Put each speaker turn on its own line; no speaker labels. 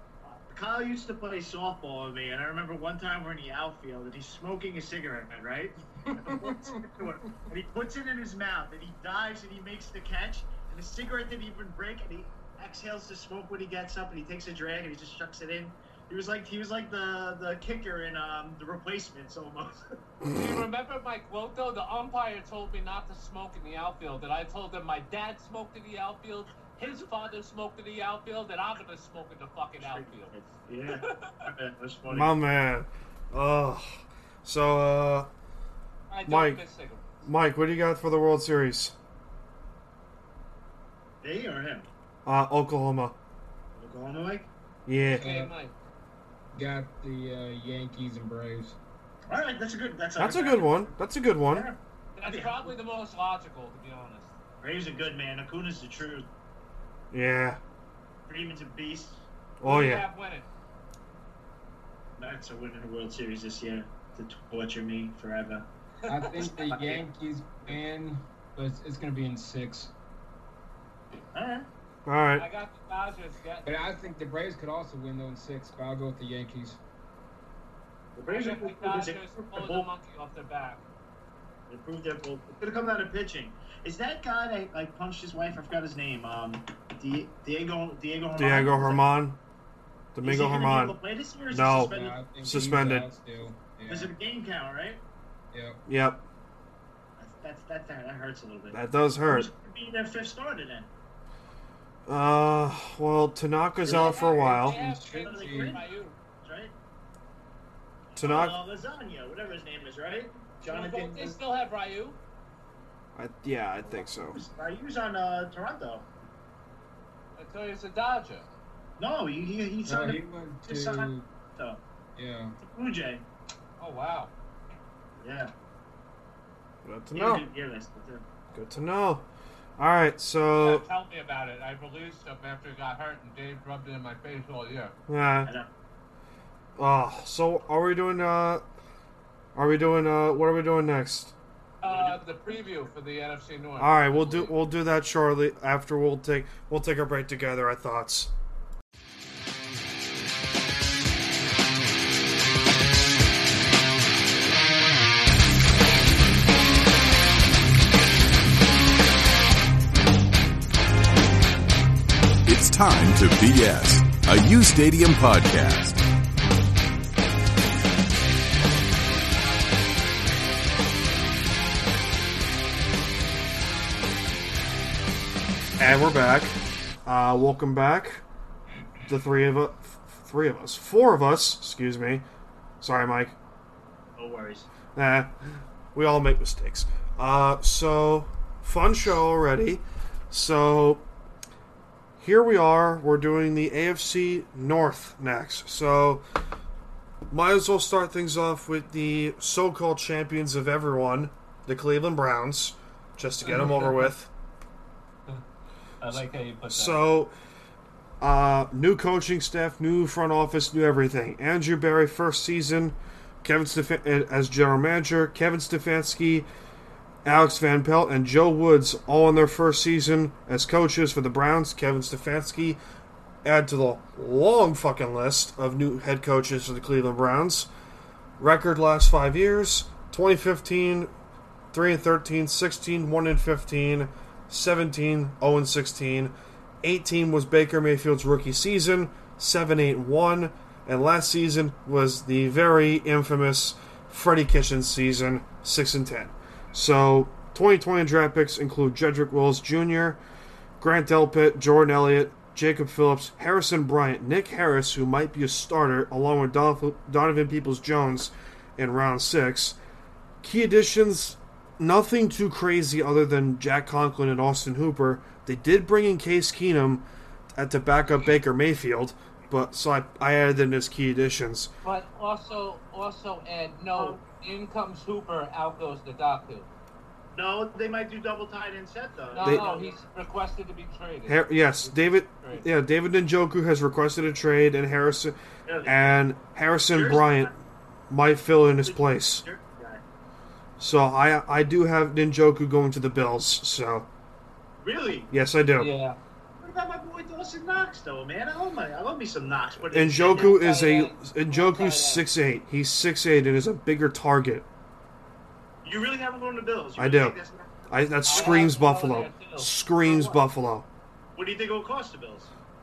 Kyle used to play softball with me, and I remember one time we're in the outfield, and he's smoking a cigarette, right? and he puts it in his mouth, and he dives, and he makes the catch, and the cigarette didn't even break, and he exhales the smoke when he gets up, and he takes a drag, and he just chucks it in. He was like he was like the the kicker in um, the replacements almost.
Do you remember my quote though? The umpire told me not to smoke in the outfield, and I told him my dad smoked in the outfield, his father smoked in the outfield, and I'm gonna smoke in the fucking outfield.
yeah, that was funny.
My man. Ugh. So, uh,
I don't
Mike.
miss cigarettes.
Mike, what do you got for the World Series?
They or him?
Uh, Oklahoma.
Oklahoma, Mike.
Yeah.
Okay, Mike.
Got the uh, Yankees and Braves.
All right, that's a good. That's,
That's a good one. That's a good one.
Yeah.
That's
Yeah.
probably the most logical, to be honest.
Braves are good, man. Acuna's the truth.
Yeah.
Freeman's a beast.
Oh,
Who do you
yeah.
have winning?
Mets are winning the World Series this year to torture me forever.
I think the Yankees win, but it's, it's going to be in six.
All right.
All right.
I got the Dodgers. Got,
But I think the Braves could also win though in six. But I'll go with the Yankees.
The
I
Braves are
got the
good.
Dodgers
They're
pulling the
both-
monkey off their back.
they proved their both. It's gonna come down to pitching. Is that guy that like punched his wife? I forgot his name. Um, Di- Diego Diego Herman.
Diego
Is that-
Herman.
is he
Domingo
gonna be able
Herman.
to play this year or is
No.
he suspended?
Yeah, I think he's
Suspended.
out Still.
There's
Yeah.
a game count, right?
yeah.
Yep.
That's, that's that, that that hurts a little bit.
That does
Who's
hurt.
gonna be their fifth starter then?
Uh, well, Tanaka's out for a
They
while.
have
Should
Vince
be.
Mayu.
Right?
Tanaka.
Uh, Lasagna, whatever his name is, right?
Don't
Jonathan.
They still have Ryu.
I, yeah, I think so.
Ryu's on uh, Toronto.
Until he's a Dodger.
No, he he, he
No,
signed
he
a-
went
he signed
to
a-
yeah.
the Blue Jay.
Oh wow.
Yeah.
Good to
He
know.
didn't give us the tip.
Good to know. All right. So,
Yeah, tell me about it. I released him after he got hurt, and Dave rubbed it in my face all year.
yeah.
I know.
Oh, so are we doing? Uh, are we doing? Uh, what are we doing next?
Uh, the preview for the NFC North.
All right, we'll do we'll do that shortly after we'll take we'll take a break together. Our thoughts.
It's time to BS, a U Stadium podcast.
And we're back. Uh, welcome back. The three of us, three of us, four of us. Excuse me. Sorry, Mike.
No worries.
Nah, we all make mistakes. Uh, so fun show already. So here we are. We're doing the AFC North next. So might as well start things off with the so-called champions of everyone, the Cleveland Browns, just to get them over with.
I like how you put that.
So Uh, new coaching staff, new front office, new everything. Andrew Barry, first season. Kevin Stef- as general manager. Kevin Stefanski, Alex Van Pelt, and Joe Woods all in their first season as coaches for the Browns. Kevin Stefanski add to the long fucking list of new head coaches for the Cleveland Browns. Record last five years 2015, 3 and 13, 16, 1 and 15, 17, 0 and 16. 18 was Baker Mayfield's rookie season, 7 8 1. And last season was the very infamous Freddie Kitchens season, 6 and 10. So 2020 draft picks include Jedrick Wills Jr., Grant Delpit, Jordan Elliott, Jacob Phillips, Harrison Bryant, Nick Harris, who might be a starter, along with Don- Donovan Peoples Jones in round six. Key additions nothing too crazy other than Jack Conklin and Austin Hooper. They did bring in Case Keenum at to back up Baker Mayfield, but so I, I added in as key additions.
But also, also add no.
Oh.
In comes Hooper, out goes the doctor.
No, they might do double tight end set though.
No,
They-
no, he's requested to be traded.
Har- yes, David.
Right.
Yeah, David Njoku has requested a trade, and Harrison and Harrison
There's-
Bryant might fill in his place. So I I do have Ninjoku going to the Bills. So
Really?
yes, I do.
yeah.
What about my boy Dawson Knox though, man? I love my, I love me some Knox, but
And Njoku
Yeah,
is
yeah.
a Njoku's six eight. He's six eight and is a bigger target.
you really haven't going to the Bills. You
I
really
do.
think that's not-
I, that screams
have him
Buffalo.
on there, too.
Screams
For what?
Buffalo.
What do you think it will cost the Bills?